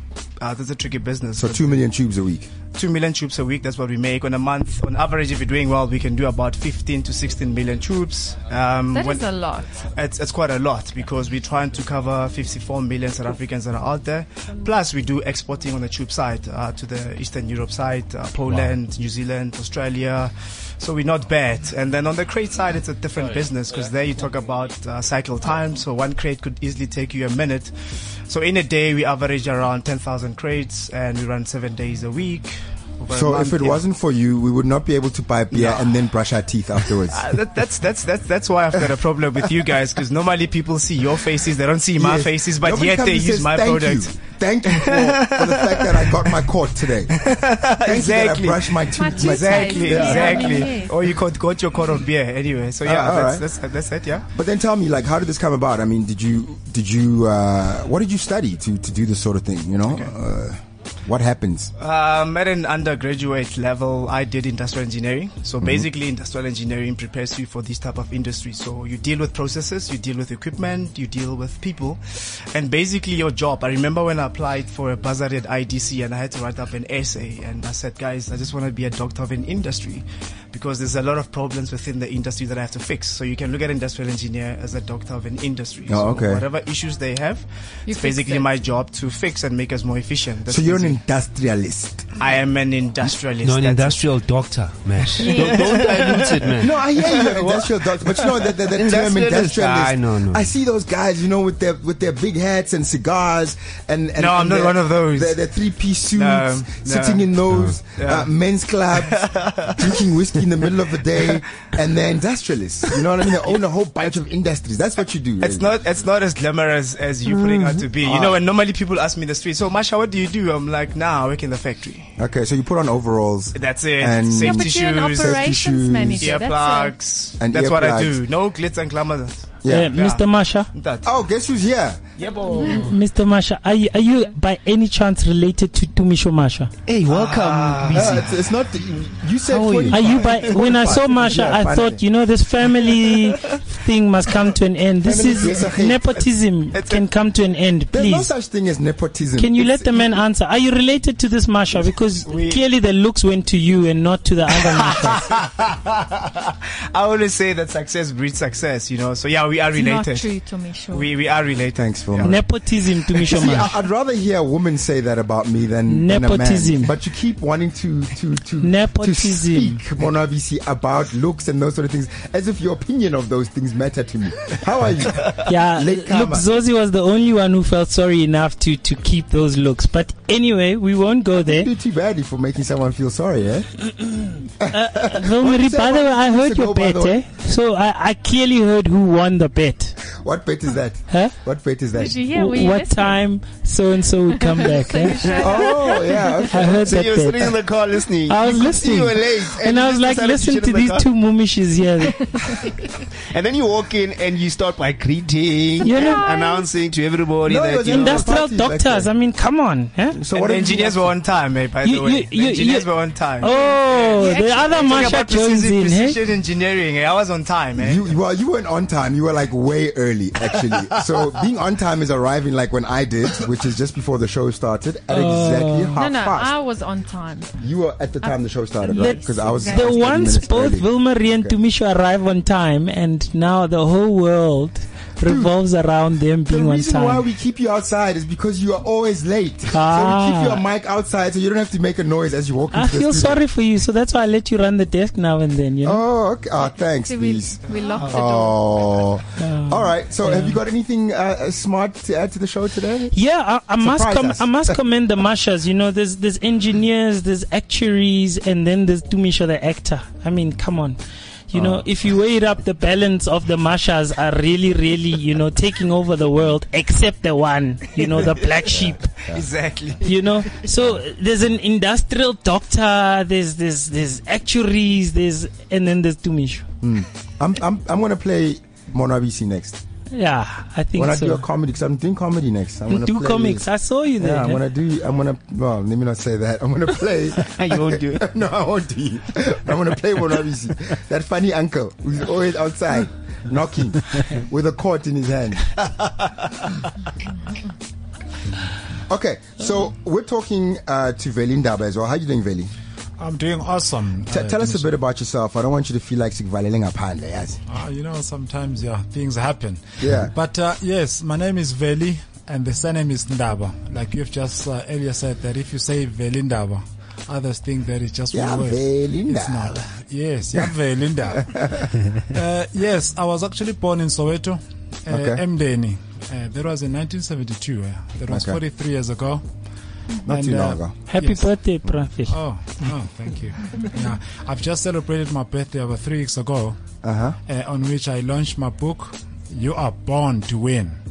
uh, that's a tricky business. So two million tubes a week. 2 million tubes a week, that's what we make. On a month, on average, if you're doing well, we can do about 15 to 16 million tubes. Um, That when- is a lot. it's, it's quite a lot because we're trying to cover 54 million South Africans that are out there. Plus, we do exporting on the tube side uh, to the Eastern Europe side, uh, Poland, New Zealand, Australia. So we're not bad. And then on the crate side, it's a different business because there you talk about uh, cycle time. So one crate could easily take you a minute. So in a day, we average around 10,000 crates and we run seven days a week. Over a So month, if it yeah. wasn't for you, we would not be able to buy beer and then brush our teeth afterwards. Uh, that, that's that's that's that's why I've got a problem with you guys because normally people see your faces, they don't see my Yes. faces, but Nobody yet comes they and use says, my Thank product. You. Thank you for, for the fact that I got my court today. Thank Exactly. You that I brushed my teeth. My tooth Exactly, Yeah. exactly. Yeah. Or you got got your coat of beer anyway. So yeah, Ah, all that's, right. that's that's it. Yeah. But then tell me, like, how did this come about? I mean, did you did you uh, what did you study to to do this sort of thing? You know, uh, what happens? Um, at an undergraduate level, I did industrial engineering. So Mm-hmm. basically, industrial engineering prepares you for this type of industry. So you deal with processes, you deal with equipment, you deal with people, and basically your job. I remember when I applied for a buzzard at IDC and I had to write up an essay, and I said, guys, I just want to be a doctor of an industry because there's a lot of problems within the industry that I have to fix. So you can look at industrial engineer as a doctor of an industry. Oh, so okay. Whatever issues they have, You it's fix basically it. my job to fix and make us more efficient. That's So you're an basically- industrialist. I am an industrialist. No, an That's- industrial doctor, man. don't, don't dilute it, man. No, I hear you, industrial doctor. But you know that, that, that term Industrialist. industrialist. Ah, no, no. I see those guys, you know, with their with their big hats and cigars, and, and No, I'm and not their- one of those. Their, their three piece suits, No, sitting no. in those Yeah. uh, men's clubs, drinking whiskey in the middle of the day, and they're industrialists. You know what I mean? They own a whole bunch of industries. That's what you do. It's really. not it's not as glamorous as you putting out to be. You know, and normally people ask me in the street, so Masha, what do you do? I'm like, nah, I work in the factory. okay. So you put on overalls. That's it. And- Yeah, Safety but you're an shoes, operation operations shoes, manager. That's um, it. earplugs. And That's what I do. earplugs. No glitz and glamour. Uh, Yeah. Mr. Masha, That. Oh, guess who's here? Mr. Masha, are you, are you by any chance related to Tumisho Masha? Hey, welcome, Uh, Ah. Busy. it's, it's not. You said How are you? Are 45. you by? When I saw Masha, Yeah, I fine. thought you know this family thing must come to an end. This Family is is a hate. nepotism It's a- can come to an end, There's no please. such thing as nepotism. Can you It's- let the man answer? Are you related to this Masha? Because We- clearly the looks went to you and not to the other Masha. I always say that success breeds success, you know. So yeah, we are It's not related. true to me, sure. We we are related. Thanks, Vilma. Nepotism, Tumisho See, I- Masha. I'd rather hear a woman say that about me than, than a Nepotism. man. But you keep wanting to to to to Nepotism. speak Monavisi about looks and those sort of things, as if your opinion of those things matter to me. How are you? Yeah, uh, Late look, comer. Zozi was the only one who felt sorry enough to to keep those looks. But anyway, we won't go there. Do too badly for making someone feel sorry, eh? Romri, said by one the way, I week heard ago, your by the bet, eh? way. So I, I clearly heard who won the bet. What bet is that? Huh? What bet is Did that? you hear? Were what you time so and so would come back? eh? Oh yeah, okay. I heard that bet. the car listening. I was listening. late. And I was like, listen to these two moomishes here. And then you walk in and you start by greeting, You know- announcing to everybody No, it that was you in know, that- Industrial party back doctors, then. I mean, come on. eh? So and what did you- the engineers were on time, eh, by You- the way. you- you- the engineers you- were on time. Oh, the other Talking Masha about joins precision, in, eh? precision engineering. eh, I was on time, eh? You, well, you weren't on time. You were like way early, actually. so being on time is arriving like when I did, which is just before the show started at Oh. exactly No, half no, past. I was on time. You were at the time the show started, The- right? Because I was The once both Wilmer and Okay. Tumisho arrive on time, and now the whole world revolves around them Hmm. The being on reason why time. we keep you outside is because you are always late. So we Ah. keep your mic outside so you don't have to make a noise as you walk. I into the feel studio. sorry for you, so that's why I let you run the desk now and then, you know? Oh, okay. Ah, thanks, See, we, please. we locked the door. Oh, Um, all right. So, have yeah. you got anything uh, uh, smart to add to the show today? Yeah, I, I must Surprise com- us. I must commend the Mashas. You know, there's there's engineers, there's actuaries, and then there's Dumisha the actor. I mean, come on. You Oh. know, if you weigh it up, the balance of the Mashas are really, really, you know, taking over the world, except the one, you know, the black sheep. Exactly. You know, so there's an industrial doctor, there's there's there's actuaries, there's and then there's Tumisho. I'm I'm I'm gonna play Monabisi next. Yeah, I think When I do so. a comedy, because I'm doing comedy next. I'm gonna do play- comics. I saw you there. Yeah, I'm gonna do. I'm gonna. Well, let me not say that. I'm gonna play. you won't do it. no, I won't do it. I'm gonna play Monabisi, that funny uncle who's always outside knocking with a court in his hand. okay, so we're talking uh, to Veli Ndaba as well. How you doing, Veli? I'm doing awesome. T- Uh, tell us a Tumisho. bit about yourself. I don't want you to feel like Sigvaleling Apandle, yes. Ah, you know, sometimes yeah, things happen. Yeah. But uh, yes, my name is Veli, and the surname is Ndaba. Like you've just uh, earlier said that if you say Veli Ndaba, others think that it's just Yeah, one word. Veli It's Ndaba. not. Yes, yeah, Veli Ndaba. uh, yes, I was actually born in Soweto, uh, Okay. Mdeni. Uh, that was in 1972. Uh, that was Okay. 43 years ago. Not And, too uh, long ago. Happy Yes. birthday, Prophet. Oh, oh, thank you. Yeah, I've just celebrated my birthday about three weeks ago, Uh-huh. uh, on which I launched my book, You Are Born to Win.